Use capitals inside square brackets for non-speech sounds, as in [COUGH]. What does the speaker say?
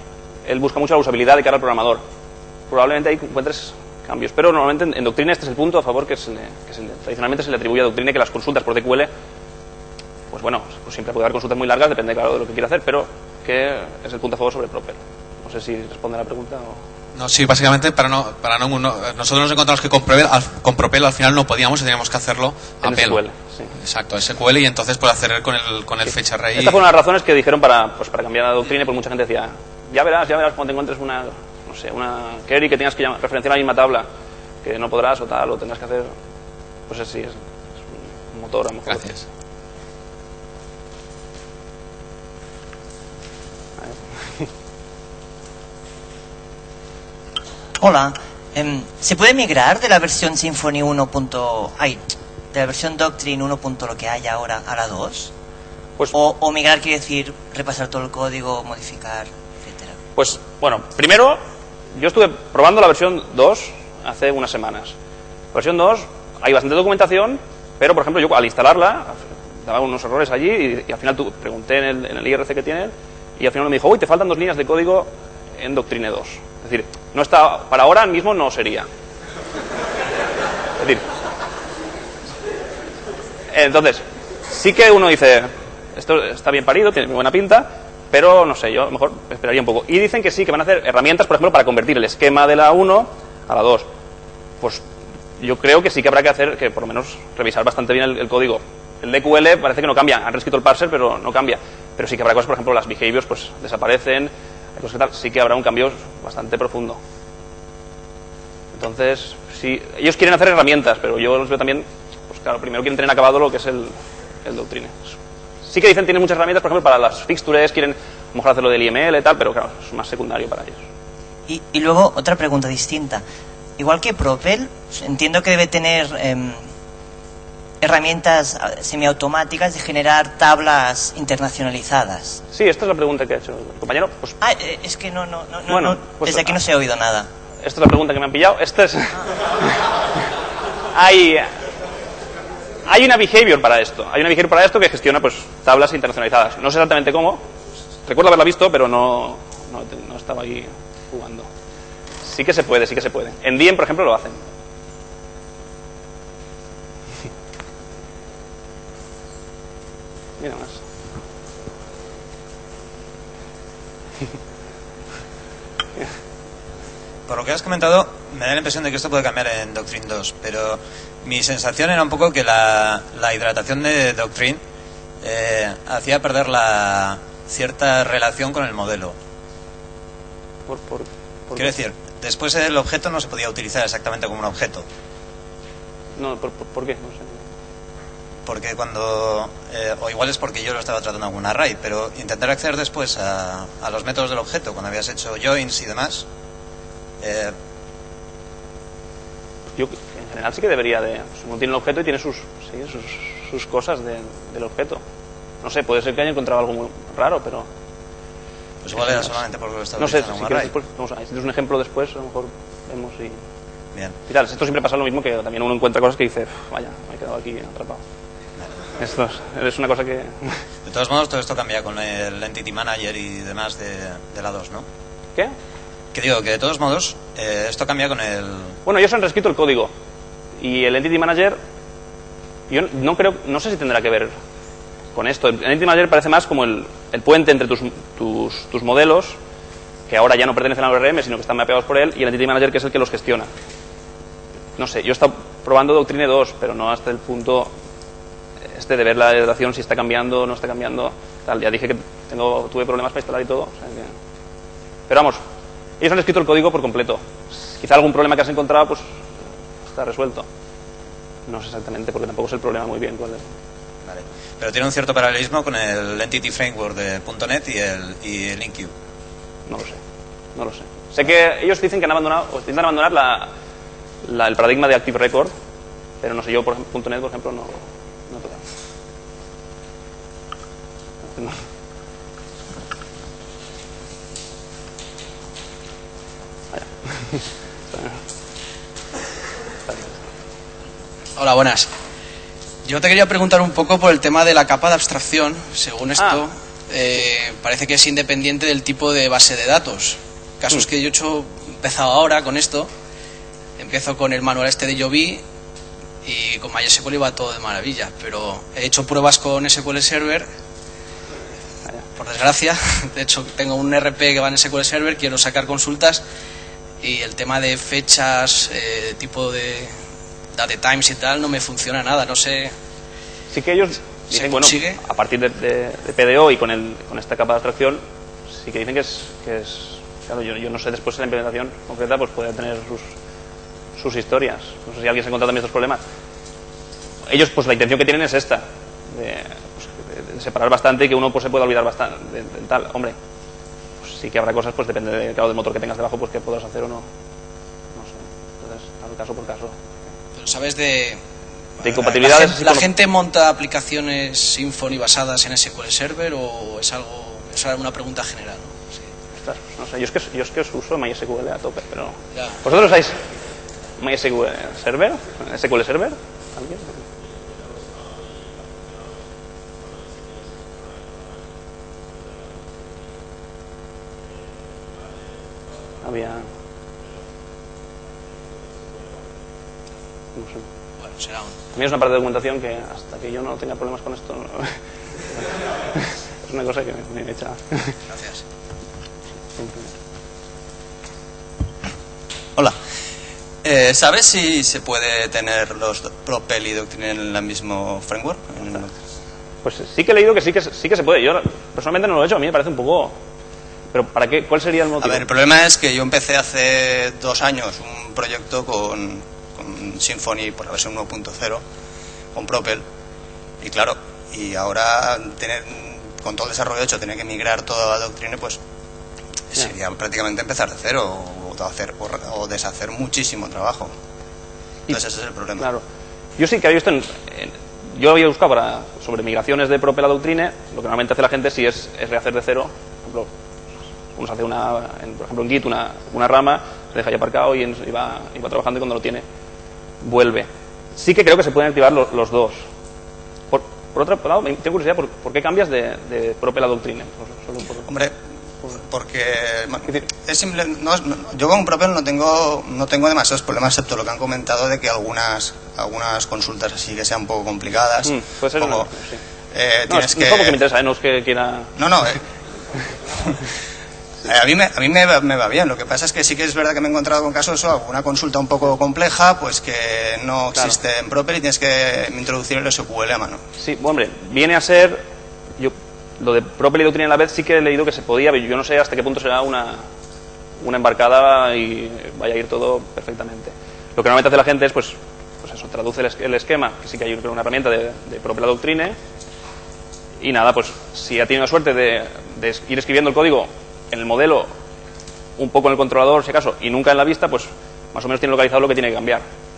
él busca mucho la usabilidad de cara al programador. Probablemente ahí encuentres cambios, pero normalmente en, en Doctrine este es el punto a favor que, se le- que se le- tradicionalmente se le atribuye a Doctrine que las consultas por DQL, pues bueno, pues siempre puede haber consultas muy largas, depende claro de lo que quiera hacer, pero que es el punto a favor sobre Propel. Sé si responde a la pregunta o... No, sí, básicamente para no, para no, no- nosotros nos encontramos que con Propel, al, con Propel al final no podíamos y teníamos que hacerlo a En pelo. SQL, sí. Exacto, SQL y entonces pues hacer con el, con el fecha array. Estas fueron las razones que dijeron para, pues, para cambiar la doctrina, pues mucha gente decía, ya verás, ya verás cuando te encuentres una, no sé, una query que tengas que llamar, referenciar a la misma tabla, que no podrás o tal, o tendrás que hacer, pues así, es, es un motor a lo mejor. Gracias. Hola, em, ¿se puede migrar de la versión Symfony 1. punto- ay, de la versión Doctrine 1. punto lo que hay ahora a la 2? Pues, O, o migrar quiere decir repasar todo el código, modificar, etcétera. pues, bueno, primero, yo estuve probando la versión 2 hace unas semanas. La versión 2, hay bastante documentación, pero, por ejemplo, yo al instalarla, daba unos errores allí y, y al final tu- pregunté en el, en el IRC que tienen y al final me dijo, uy, te faltan dos líneas de código en Doctrine 2. Es decir, no está, para ahora mismo no sería. Es decir, entonces, sí que uno dice, esto está bien parido, tiene buena pinta, pero no sé, yo mejor esperaría un poco. Y dicen que sí, que van a hacer herramientas, por ejemplo, para convertir el esquema de la 1 a la 2. Pues yo creo que sí que habrá que hacer, que por lo menos revisar bastante bien el, el código. El DQL parece que no cambia, han reescrito el parser, pero no cambia. Pero sí que habrá cosas, por ejemplo, las behaviors pues desaparecen, tal, sí que habrá un cambio bastante profundo. Entonces, sí, ellos quieren hacer herramientas, pero yo los veo también, pues claro, primero quieren tener acabado lo que es el, el Doctrine. Sí que dicen tienen muchas herramientas, por ejemplo, para las fixtures, quieren a lo mejor hacerlo del IML y tal, pero claro, es más secundario para ellos. Y, y luego otra pregunta distinta. Igual que Propel, entiendo que debe tener em, herramientas ah, semiautomáticas de generar tablas internacionalizadas. Sí, esta es la pregunta que ha hecho el compañero. Pues Ah, eh, es que no, no, no, no, Bueno, no, pues, desde aquí ah. no se ha oído nada. esta es la pregunta que me han pillado. Esta es... hay, hay una behavior para esto. Hay una behavior para esto que gestiona pues tablas internacionalizadas. No sé exactamente cómo. Recuerdo haberla visto, pero no, no, no estaba ahí jugando. Sí que se puede, sí que se puede. En Diem, por ejemplo, lo hacen. Mira más. Por lo que has comentado, me da la impresión de que esto puede cambiar en Doctrine 2, pero mi sensación era un poco que la, la hidratación de Doctrine eh, hacía perder la cierta relación con el modelo. Por, por, por- Quiero decir, después el objeto no se podía utilizar exactamente como un objeto, No, ¿por, por, por qué? No sé. Porque cuando, eh, o igual es porque yo lo estaba tratando como un array, pero intentar acceder después a, a los métodos del objeto, cuando habías hecho joins y demás, eh, Yo en general sí que debería de. pues, uno tiene el objeto y tiene sus, sí, sus, sus cosas de- del objeto. No sé, puede ser que haya encontrado algo muy raro, pero. pues igual era solamente porque lo estaba No sé, si quieres array. después, vamos a, si tienes un ejemplo después, a lo mejor vemos y, Bien. y tal. Esto siempre pasa lo mismo que también uno encuentra cosas que dice, "Uf, vaya, me he quedado aquí atrapado. Esto es, una cosa que. De todos modos, todo esto cambia con el Entity Manager y demás de, de la 2, ¿no? ¿Qué? Que digo que de todos modos, eh, esto cambia con el... Bueno, ellos han reescrito el código. Y el Entity Manager, yo no creo, no sé si tendrá que ver con esto. El Entity Manager parece más como el, el puente entre tus, tus, tus modelos, que ahora ya no pertenecen al ORM, sino que están mapeados por él, y el Entity Manager que es el que los gestiona. no sé, yo he estado probando Doctrine 2, pero no hasta el punto este de ver la hidratación si está cambiando o no está cambiando. Tal. Ya dije que tengo, tuve problemas para instalar y todo. o sea que- Pero vamos, ellos han escrito el código por completo. Quizá algún problema que has encontrado pues está resuelto. No sé exactamente porque tampoco sé el problema muy bien cuál es. Vale. Pero tiene un cierto paralelismo con el Entity Framework de .NET y el, y el InQ. No lo sé. No lo sé. Sé que ellos dicen que han abandonado, o intentan abandonar la, la- el paradigma de Active Record, pero no sé, yo por ejemplo, .NET, por ejemplo, no, no he tocado. No. Hola, buenas. Yo te quería preguntar un poco por el tema de la capa de abstracción. Según esto, Ah. eh, parece que es independiente del tipo de base de datos. Casos que yo he hecho, he empezado ahora con esto. Empiezo con el manual este de Jovi y con MySQL iba todo de maravilla. Pero he hecho pruebas con SQL Server. Por desgracia, de hecho tengo un RP que va en SQL Server, quiero sacar consultas y el tema de fechas, eh, tipo de date times y tal, no me funciona nada, no sé. Sí que ellos ¿Se dicen, bueno, consigue? a partir de, de- de PDO y con, el, con esta capa de abstracción, sí que dicen que es, que es claro, yo, yo no sé después de la implementación concreta, pues puede tener sus, sus historias. No sé si alguien se encuentra también estos problemas. Ellos, pues la intención que tienen es esta, de separar bastante y que uno pues, se pueda olvidar bastante tal. Hombre, pues, sí que habrá cosas, pues depende de, claro, del motor que tengas debajo, pues que podrás hacer o no. No sé. Entonces, caso por caso. Pero ¿Sabes de...? De incompatibilidades, ¿La, así gen- la como- gente monta aplicaciones Symfony basadas en SQL Server o es algo... Es una pregunta general, ¿no? Sí. Ostras, no sé, yo es que, yo es que uso MySQL a tope, pero... Ya. ¿Vosotros usáis MySQL Server? ¿SQL Server? ¿Alguien? Había... No sé. Bueno, será un... A mí es una parte de documentación que hasta que yo no tenga problemas con esto... no- [LAUGHS] es una cosa que me, me echa... Gracias. [LAUGHS] Hola. Eh, ¿Sabes si se puede tener los Propel y Doctrine en el mismo framework? Pues sí que he leído que sí que, sí que se puede. Yo personalmente no lo he hecho, a mí me parece un poco... Pero ¿para qué? ¿Cuál sería el A motivo? ver, el problema es que yo empecé hace dos años un proyecto con, con Symfony por la versión 1.0, con Propel, y claro, y ahora tener, con todo el desarrollo hecho, tener que migrar todo a Doctrine, pues sería prácticamente empezar de cero o, o hacer, o, deshacer muchísimo trabajo. Entonces ese es el problema. Claro. Yo sí que había visto en, en- yo había buscado para, sobre migraciones de Propel a Doctrine, lo que normalmente hace la gente si es, es rehacer de cero, por ejemplo, uno se hace una, en- por ejemplo en Git una, una rama, se deja ahí aparcado y, en- y va, y va trabajando y cuando lo tiene vuelve. Sí que creo que se pueden activar lo- los dos. Por, por otro lado, me- tengo curiosidad, ¿por, por qué cambias de, de Propel a Doctrine? Solo por- Hombre, porque ma- decir- es simple, no, no- yo con Propel no tengo no tengo demasiados problemas excepto lo que han comentado de que algunas algunas consultas así que sean un poco complicadas Mm, puede ser como, una- sí. eh, no, tienes es, que es algo que me interesa, ¿eh? no es que quiera... no no [LAUGHS] eh. A mí, me, a mí me, va, me va bien, lo que pasa es que sí que es verdad que me he encontrado con casos o alguna consulta un poco compleja, pues que no Claro. existe en Propel y tienes que introducir el SQL a mano. Sí, bueno, hombre, viene a ser. Yo, lo de Propel y Doctrine a la vez sí que he leído que se podía, pero yo no sé hasta qué punto será una, una embarcada y vaya a ir todo perfectamente. Lo que normalmente hace la gente es, pues, pues eso, traduce el, es- el esquema, que sí que hay una herramienta de, de Propel a Doctrine, y nada, pues si ha tenido la suerte de, de ir escribiendo el código en el modelo, un poco en el controlador, si acaso, y nunca en la vista, pues más o menos tiene localizado lo que tiene que cambiar.